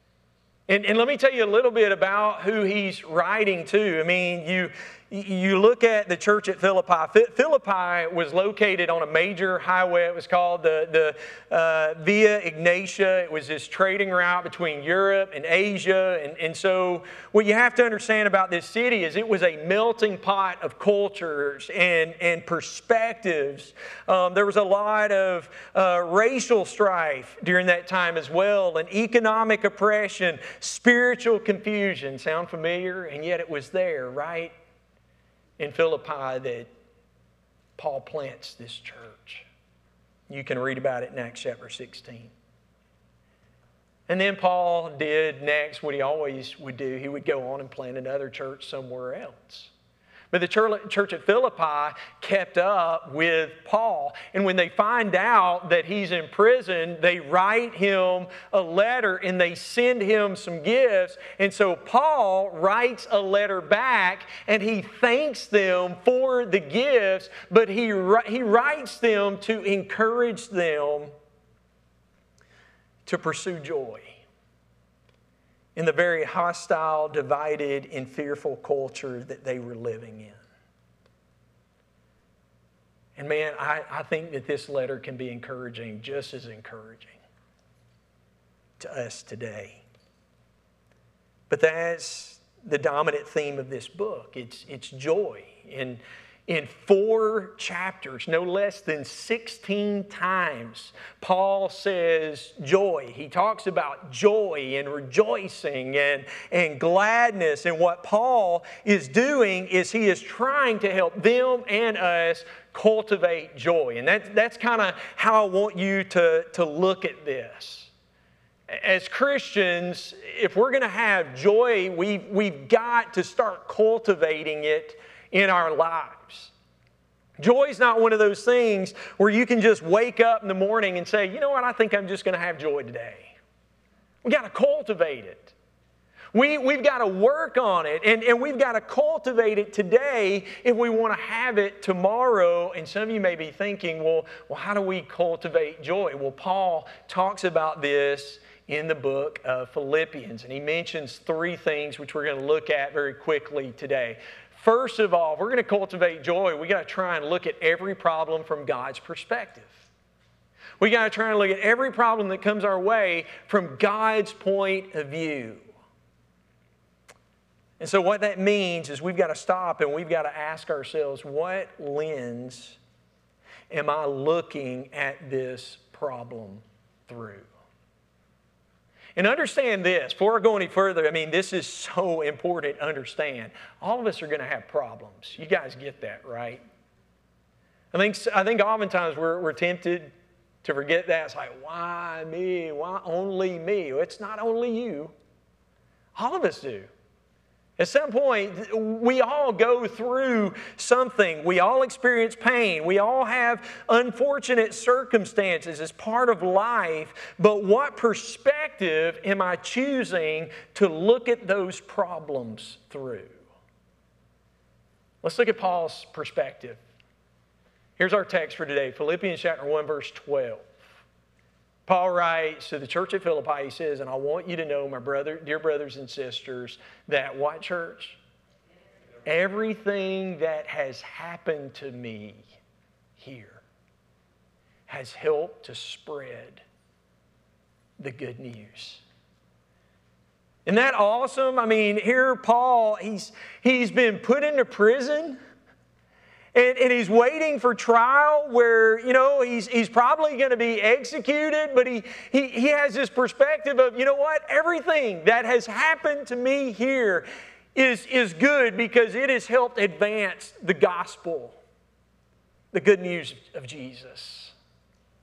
And, and let me tell you a little bit about who he's writing to. I mean, you, you look at the church at Philippi. Philippi was located on a major highway. It was called the, the uh, Via Egnatia. It was this trading route between Europe and Asia. And, and so, what you have to understand about this city is it was a melting pot of cultures and, and perspectives. Um, there was a lot of uh, racial strife during that time as well, and economic oppression, spiritual confusion. Sound familiar? And yet, it was there, right? In Philippi that Paul plants this church. You can read about it in Acts chapter 16. And then Paul did next what he always would do. He would go on and plant another church somewhere else. But the church at Philippi kept up with Paul. And when they find out that he's in prison, they write him a letter and they send him some gifts. And so Paul writes a letter back and he thanks them for the gifts, but he, he writes them to encourage them to pursue joy in the very hostile, divided, and fearful culture that they were living in. And man, I, I think that this letter can be encouraging, just as encouraging to us today. But that's the dominant theme of this book. It's, it's joy. And in four chapters, no less than 16 times, Paul says joy. He talks about joy and rejoicing and, and gladness. And what Paul is doing is he is trying to help them and us cultivate joy. And that, that's kind of how I want you to, to look at this. As Christians, if we're going to have joy, we've, we've got to start cultivating it in our lives. Joy is not one of those things where you can just wake up in the morning and say, you know what, I think I'm just going to have joy today. We got to cultivate it. We, we've got to work on it and, and we've got to cultivate it today if we want to have it tomorrow. And some of you may be thinking, well, well, how do we cultivate joy? Well, Paul talks about this in the book of Philippians, and he mentions three things which we're going to look at very quickly today. First of all, we're going to cultivate joy, we got to try and look at every problem from God's perspective. We got to try and look at every problem that comes our way from God's point of view. And so, what that means is we've got to stop and we've got to ask ourselves what lens am I looking at this problem through? And understand this, before I go any further, I mean, this is so important to understand. All of us are going to have problems. You guys get that, right? I think, I think oftentimes we're, we're tempted To forget that, it's like, why me? Why only me? Well, it's not only you. All of us do. At some point, we all go through something. We all experience pain. We all have unfortunate circumstances as part of life. But what perspective am I choosing to look at those problems through? Let's look at Paul's perspective. Here's our text for today Philippians chapter 1, verse 12. Paul writes to the church at Philippi, he says, and I want you to know, my brother, dear brothers and sisters, that what church? Everything that has happened to me here has helped to spread the good news. Isn't that awesome? I mean, here Paul, he's, he's been put into prison. And, and, he's waiting for trial where, you know, he's, he's probably going to be executed, but he, he, he has this perspective of, you know what, everything that has happened to me here is, is good because it has helped advance the gospel, the good news of Jesus.